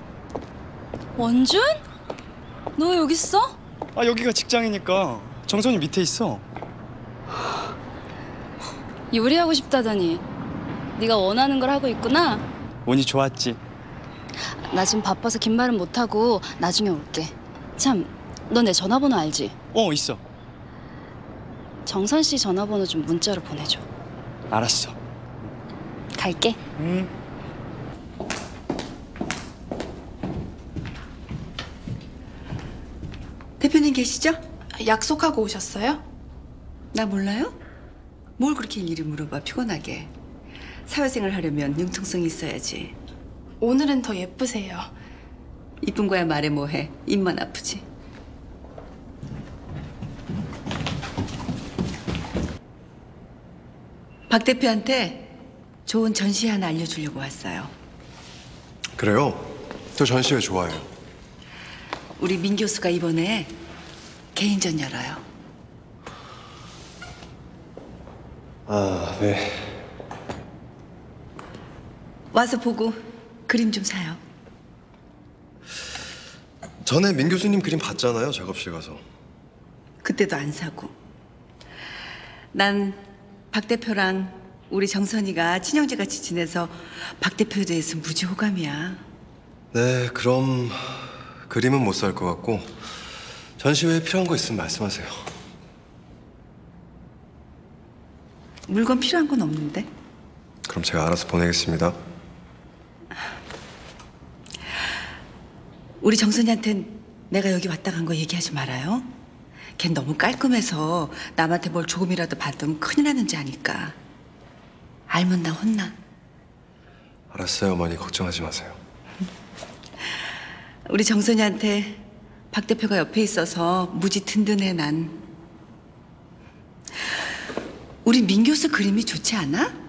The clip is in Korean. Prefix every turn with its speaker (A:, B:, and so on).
A: 원준? 너왜 여기 있어?
B: 아 여기가 직장이니까 정선이 밑에 있어.
A: 요리하고 싶다더니 네가 원하는 걸 하고 있구나.
B: 운이 좋았지.
A: 나 지금 바빠서 긴 말은 못 하고 나중에 올게. 참, 너 내 전화번호 알지?
B: 어 있어.
A: 정선 씨 전화번호 좀 문자로 보내줘.
B: 알았어.
A: 갈게.
B: 음.
C: 대표님 계시죠?
D: 약속하고 오셨어요?
C: 나 몰라요? 뭘 그렇게 일일이 물어봐 피곤하게 사회생활 하려면 융통성이 있어야지
D: 오늘은 더 예쁘세요.
C: 이쁜 거야 말해 뭐해 입만 아프지 박 대표한테 좋은 전시 하나 알려주려고 왔어요
E: 그래요? 저 전시회 좋아해요.
C: 우리 민 교수가 이번에 개인전 열어요
E: 아, 네.
C: 와서 보고 그림 좀 사요
E: 전에 민 교수님 그림 봤잖아요, 작업실 가서.
C: 그때도 안 사고. 난 박 대표랑 우리 정선이가 친형제 같이 지내서 박 대표에 대해서 무지 호감이야.
E: 네, 그럼 그림은 못 살 것 같고 전시회에 필요한 거 있으면 말씀하세요.
C: 물건 필요한 건 없는데.
E: 그럼 제가 알아서 보내겠습니다.
C: 우리 정선이한텐 내가 여기 왔다 간 거 얘기하지 말아요. 걘 너무 깔끔해서 남한테 뭘 조금이라도 받으면 큰일 나는지 아니까. 알면 나 혼나.
E: 알았어요, 어머니 걱정하지 마세요.
C: 우리 정선이한테 박 대표가 옆에 있어서 무지 든든해 난. 우리 민 교수 그림이 좋지 않아?